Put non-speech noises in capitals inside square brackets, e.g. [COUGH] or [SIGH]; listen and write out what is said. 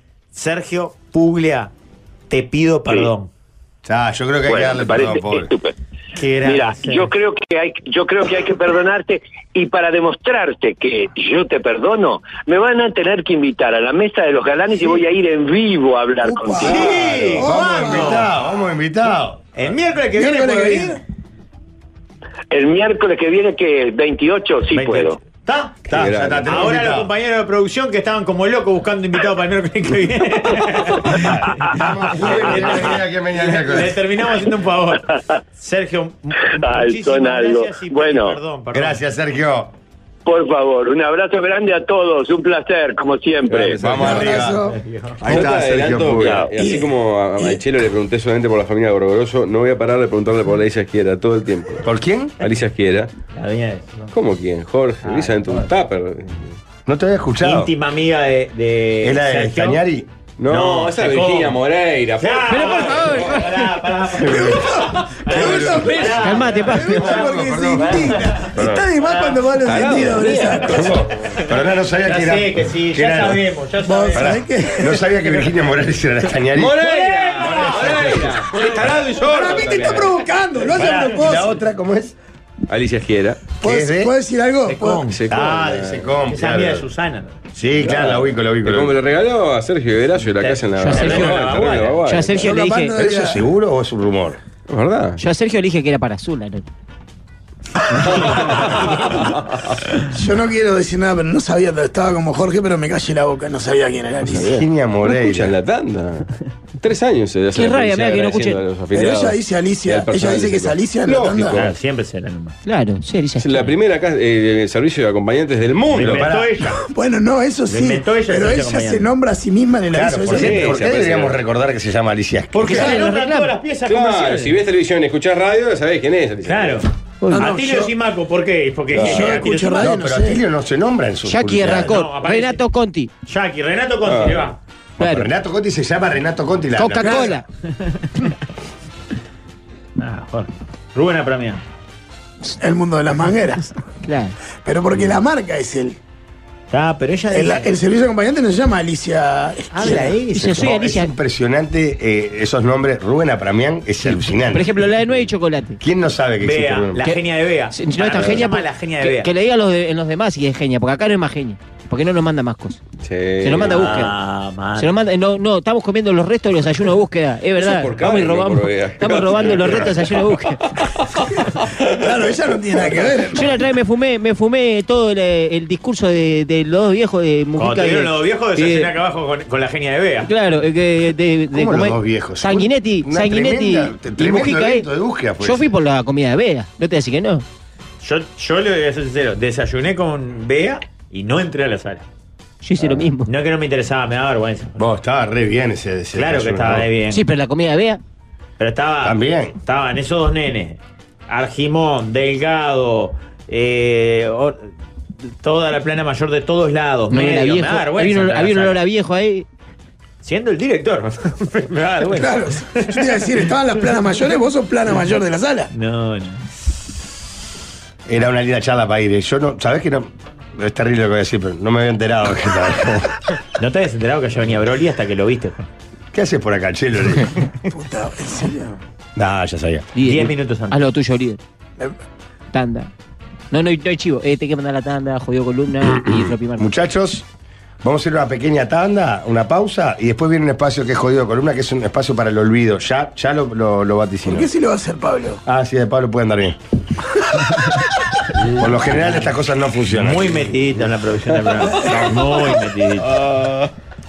Sergio Puglia, te pido perdón. Ya, yo creo que hay que Bueno, darle me parece perdón, pobre. estupendo. Qué grande, Mira, Sergio. yo creo que hay, yo creo que hay que perdonarte y para demostrarte que yo te perdono, me van a tener que invitar a la mesa de los galanes y voy a ir en vivo a hablar Upa. contigo. Sí, Vamos vamos. invitado, vamos invitado. El miércoles que viene Miércoles puede que venir. viene. El miércoles que viene que es 28 sí 28. puedo. ¿Está? Está, grande. ya está. Ahora Tenemos Ahora los invitado. compañeros de producción que estaban como locos buscando invitados para el miércoles que viene. Vamos, ¿quién venía? ¿Quién venía el Le miércoles? terminamos haciendo un favor. Sergio, mu- Ay, muchísimas son algo. gracias y Bueno. perdón, perdón. Gracias, Sergio. Por favor, un abrazo grande a todos, un placer como siempre. Gracias, Vamos Sergio. arriba. Abrazo. Ahí Yo te está Sergio adelanto que, Puglia. Puglia. Así como a, a Chelo le pregunté solamente por la familia de Gorgoroso, no voy a parar de preguntarle por Alicia Esquiera todo el tiempo. ¿Por quién? Alicia Esquiera. La viña de- ¿Cómo quién? Ah, Jorge, Lisa dentro de un tupper. No te había escuchado. Íntima amiga de, de ¿Es la de Sergio. Cañari? No, No, esa es Chacón. Virginia Moreira. Ah, Pero por favor. Pará, pará, pará. Calmate, papi. Porque se Perdón, perdón. indigna. Está de más cuando va a los sentidos. Brisa. Pero no, no sabía Ya que era. sé que sí, que ya era- sabemos, ya Vos sabemos. sabés que. No sabía que Virginia Morales era la Cañari. ¡Moreira! ¡Moreira! ¡Moreira! Tarado y sordo Para mí te también. está provocando, lo hace a ¿Y la propósito. Pues, otra cómo es? Alicia Esquiera. ¿Puedo, es de- puedo decir algo? De ¿Puedo? con. Se Ah, come. de Se compra. Esa amiga de Susana. Sí, claro, la ubico, la ubico. la Como me ubico. lo regaló a Sergio Verazo y la casa en la Yo a Sergio- en la terreno de la Baguala. Yo a Sergio le dije. Yo ¿Pero eso es seguro o es un rumor? Es ¿Verdad? Yo a Sergio le dije que era para azul la nota. Yo no quiero decir nada, pero no sabía, estaba como Jorge, pero me callé la boca, no sabía quién era. Virginia No escuchan Moreira. la tanda. Tres años se hace Qué la policía rabia, mirá que no agradeciendo escuché. a los Pero ella afiliados. dice Y al Alicia, ella personal dice que es dice, Alicia en la Lógico. tanda. Ah, siempre será nomás. Claro, sí, Alicia. Es la primera casa, eh, el servicio de acompañantes del mundo. Inventó pará. ella. Bueno, no, eso Lo sí. inventó ella, pero esa ella compañera. se nombra a sí misma en el Claro, aviso. ¿por ella qué, Sí, ¿por se qué aparece deberíamos la- recordar que se llama Alicia? Porque Claro, se le los nombran reclamos. todas las piezas Claro, comerciales. si ves televisión y escuchás radio, sabés quién es. Alicia. Claro. no, Atilio yo- Simaco, ¿por qué? Porque Yo Atilio escucho Simaco- radio, No, no pero sé. Atilio no se nombra en su. Jackie Erracor, No, aparece. Renato Conti. Jackie, Renato Conti, Ah. le va. Claro. Renato Conti se llama Renato Conti. la- la- Coca-Cola. Ah, Jorge. Rubén Apramia. El mundo de las [LAUGHS] mangueras. Claro. Pero porque la marca es él. Ah, pero ella El, el servicio acompañante no se llama Alicia. Habla ella. Dice, soy No, Alicia. Es impresionante eh, esos nombres. Rubén Apramián es alucinante. Por ejemplo, la de nueve y chocolate. ¿quién no sabe que existe Bea, Rubén? la ¿Qué? genia de Bea. Si No es tan Ah, Para mí genia. se llama pues, la genia de que, Bea. que le diga a los, de- en los demás si es genia, porque acá no es más genia. Porque no nos manda más cosas. Sí. Se lo manda a búsqueda. Ah, man. Se nos manda, no, no, estamos comiendo los restos de los ayunos de búsqueda, es verdad. por Vamos y carne, robamos, por vea. estamos robando los restos de ayunos de búsqueda. Claro, ella no tiene nada que ver. Yo la otra vez me fumé, me fumé todo el, eh, el discurso de, de los dos viejos de Cuando Mujica. te y de- vieron los viejos, y de- desayuné acá abajo con, con la genia de Bea. Claro, eh, que- de, de, ¿Cómo comer- los dos viejos? Sanguinetti, Una Sanguinetti tremenda- y tremendo Mujica. evento eh. de búsqueda fue Yo ese. fui por la comida de Vega, no te decís que no. Yo, yo le voy a ser sincero, desayuné con Bea y no entré a la sala. Ah. Yo hice lo mismo. No es que no me interesaba, me daba vergüenza. Vos, estaba re bien ese. ese Claro que desayuno, estaba ¿no? de bien. Sí, pero la comida de Vega, Pero estaba. También. Estaban esos dos nenes. Argimón, Delgado, eh, or- toda la plana mayor de todos lados. no medio, era me viejo. da vergüenza Había un, entrar a la había un olor sala. a viejo ahí. Siendo el director. [LAUGHS] me da vergüenza. Claro. Yo te iba a decir, estaban las planas mayores, vos sos plana mayor de la sala. No, no. Era una linda charla para ir. Yo no, ¿sabés que no? Es terrible lo que voy a decir, pero no me había enterado. que estaba- [LAUGHS] ¿No te habías enterado que yo venía Broly hasta que lo viste? ¿Qué haces por acá, [LAUGHS] Chelo? Le digo. Puta, en serio. Nah, ya sabía. Diez minutos [LAUGHS] antes. Haz lo tuyo, líder. Eh, Tanda. No, no, hay- no hay chivo. Eh, te que mandar la tanda, jodido columna y flopimar. Muchachos, vamos a ir a una pequeña tanda, una pausa, y después viene un espacio que es jodido de columna, que es un espacio para el olvido. Ya, ya lo, lo, lo vaticino. ¿Por qué sí lo va a hacer Pablo? Ah, sí, de Pablo puede andar bien. Por lo general estas cosas no funcionan. Muy metidito en la producción del programa. Muy metidito.